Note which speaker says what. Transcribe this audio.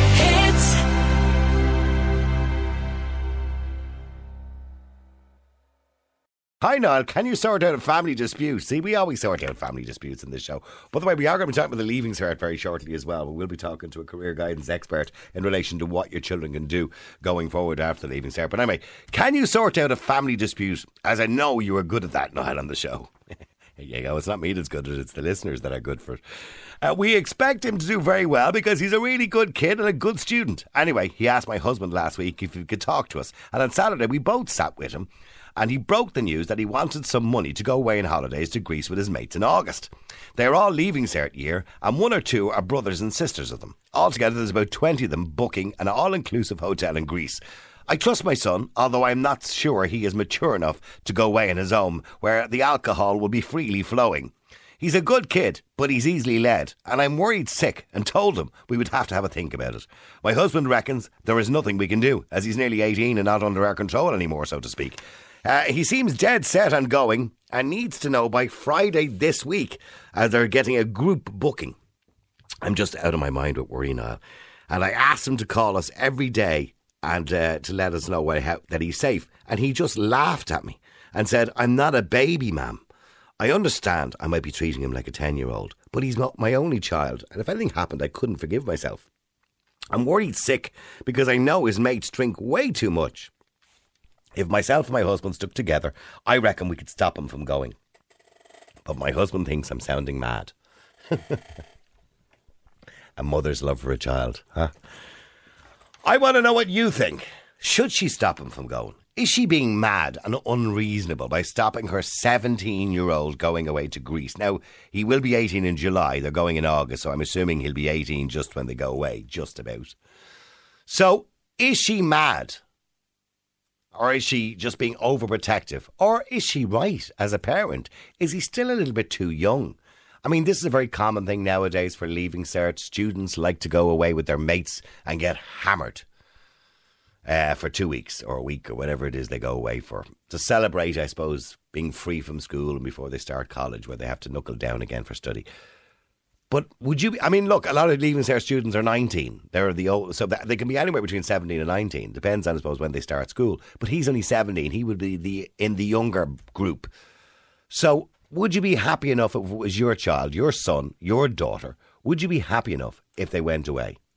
Speaker 1: hits.
Speaker 2: Hi, Niall. Can you sort out a family dispute? See, we always sort out family disputes in this show. By the way, we are going to be talking with the Leaving Cert very shortly as well. We will be talking to a career guidance expert in relation to what your children can do going forward after the Leaving Cert. But anyway, can you sort out a family dispute? As I know you are good at that, Niall, on the show. There you go. It's not me that's good at it. It's the listeners that are good for it. Uh, we expect him to do very well because he's a really good kid and a good student. Anyway, he asked my husband last week if he could talk to us. And on Saturday, we both sat with him. And he broke the news that he wanted some money to go away on holidays to Greece with his mates in August. They're all leaving cert year, and one or two are brothers and sisters of them. Altogether, there's about 20 of them booking an all inclusive hotel in Greece. I trust my son, although I'm not sure he is mature enough to go away on his own, where the alcohol will be freely flowing. He's a good kid, but he's easily led, and I'm worried sick and told him we would have to have a think about it. My husband reckons there is nothing we can do, as he's nearly 18 and not under our control anymore, so to speak. Uh, he seems dead set on going and needs to know by Friday this week, as they're getting a group booking. I'm just out of my mind with worry now. And I asked him to call us every day and uh, to let us know where, how, that he's safe. And he just laughed at me and said, I'm not a baby, ma'am. I understand I might be treating him like a 10 year old, but he's not my only child. And if anything happened, I couldn't forgive myself. I'm worried sick because I know his mates drink way too much. If myself and my husband stuck together, I reckon we could stop him from going. But my husband thinks I'm sounding mad. a mother's love for a child, huh? I want to know what you think. Should she stop him from going? Is she being mad and unreasonable by stopping her 17 year old going away to Greece? Now, he will be 18 in July. They're going in August, so I'm assuming he'll be 18 just when they go away, just about. So, is she mad? Or is she just being overprotective? Or is she right as a parent? Is he still a little bit too young? I mean, this is a very common thing nowadays for leaving cert. Students like to go away with their mates and get hammered uh, for two weeks or a week or whatever it is they go away for to celebrate, I suppose, being free from school and before they start college where they have to knuckle down again for study. But would you? Be, I mean, look, a lot of Leaving Cert students are 19. They're the old, so that, they can be anywhere between 17 and 19. Depends on, I suppose, when they start school. But he's only 17. He would be the in the younger group. So, would you be happy enough if it was your child, your son, your daughter? Would you be happy enough if they went away?